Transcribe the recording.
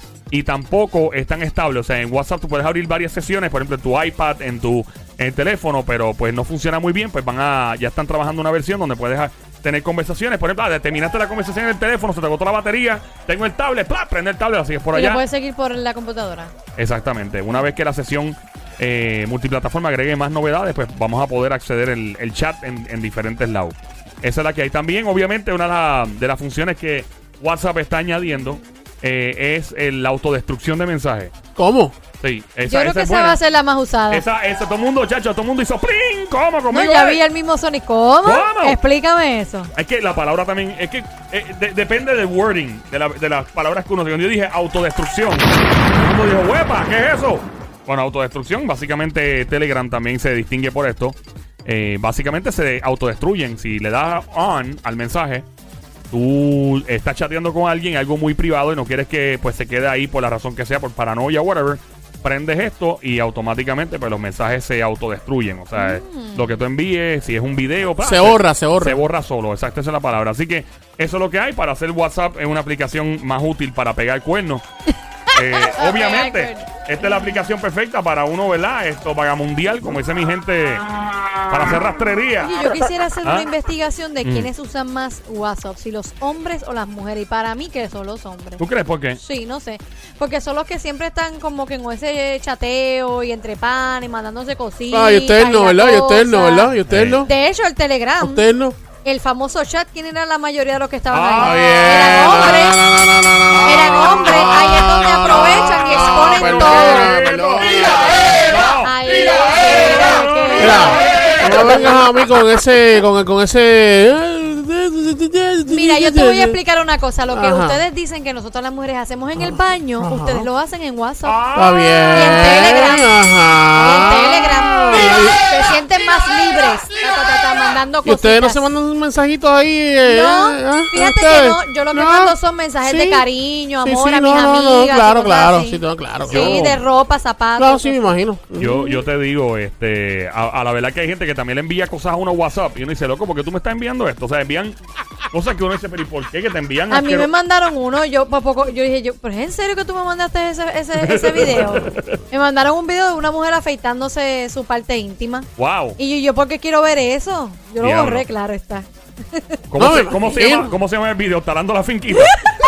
Y tampoco es tan estable. O sea, en WhatsApp tú puedes abrir varias sesiones, por ejemplo, en tu iPad, en tu en el teléfono, pero pues no funciona muy bien. Pues van a. Ya están trabajando una versión donde puedes ah, tener conversaciones. Por ejemplo, ah, terminaste la conversación en el teléfono, se te agotó la batería, tengo el tablet, ¡plá! prende el tablet, así es por Y lo allá. puedes seguir por la computadora. Exactamente. Una vez que la sesión eh, multiplataforma agregue más novedades, pues vamos a poder acceder el, el chat en, en diferentes lados. Esa es la que hay también. Obviamente, una de, la- de las funciones que WhatsApp está añadiendo eh, es el- la autodestrucción de mensajes. ¿Cómo? Sí, esa, Yo esa creo que es esa buena. va a ser la más usada. Esa, esa, todo el mundo, chacho, todo el mundo hizo ¡Pling! ¿Cómo no, conmigo? ya eh? vi el mismo Sonic. ¿Cómo? ¿Cómo? Explícame eso. Es que la palabra también, es que eh, de- depende del wording, de, la- de las palabras que uno dice. Cuando Yo dije autodestrucción. Uno dijo, huepa, ¿qué es eso? Bueno, autodestrucción, básicamente Telegram también se distingue por esto. Eh, básicamente se autodestruyen. Si le das on al mensaje, tú estás chateando con alguien, algo muy privado, y no quieres que pues se quede ahí por la razón que sea, por paranoia, whatever. Prendes esto y automáticamente pues los mensajes se autodestruyen. O sea, lo que tú envíes, si es un video, ¡pa! Se borra, se borra. se borra solo, exacto, esa es la palabra. Así que eso es lo que hay para hacer WhatsApp. Es una aplicación más útil para pegar cuernos. Eh, obviamente, cuernos. esta es la aplicación perfecta para uno, ¿verdad? Esto, vagamundial, como dice mi gente, para hacer rastrería. Oye, yo quisiera hacer ¿Ah? una investigación de quiénes usan más WhatsApp, si los hombres o las mujeres. Y para mí que son los hombres. ¿Tú crees por qué? Sí, no sé. Porque son los que siempre están como que en ese chateo y entre pan y mandándose cositas. Ah, y usted no, la ¿verdad? Y usted no, cosa. ¿verdad? Y usted no. De hecho, el Eh. Telegram, Usted no. el famoso chat, ¿quién era la mayoría de los que estaban Ah, ahí? bien. Eran hombres. Eran eran hombres, ahí es donde aprovechan y exponen todo. Ahí era, que era. Mira, no vengas a mí con ese, con, con ese. Mira, yo te voy a explicar una cosa. Lo que Ajá. ustedes dicen que nosotros las mujeres hacemos en el baño, Ajá. ustedes lo hacen en WhatsApp. Está bien. Y en Telegram. Ajá. En Telegram se sienten más libres ta, ta, ta, ta, mandando Y cositas. ustedes no se mandan un mensajito ahí. eh, No, eh, fíjate ustedes. que no, yo lo que mando son mensajes de cariño, Sí, amor sí, a no, no, mis no, amigas. claro, cosas claro, así. sí, no, claro, Sí, claro. de ropa, zapatos. Claro, sí, me imagino. Yo, yo te digo, este, a, a la verdad que hay gente que también le envía cosas a uno WhatsApp y uno dice, loco, ¿por qué tú me estás enviando esto? O sea, envían cosas que uno dice, pero ¿y por qué que te envían? A mí asqueros- me mandaron uno, yo por poco, yo dije, yo, ¿pero es en serio que tú me mandaste ese, ese, ese video? me mandaron un video de una mujer afeitándose su parte íntima. Wow. Y yo, yo ¿por qué quiero ver eso? Yo lo Diablo. borré, claro está. ¿Cómo, No, se, me cómo se eh, imagino. llama, ¿Cómo se llama el video? Talando la finquita.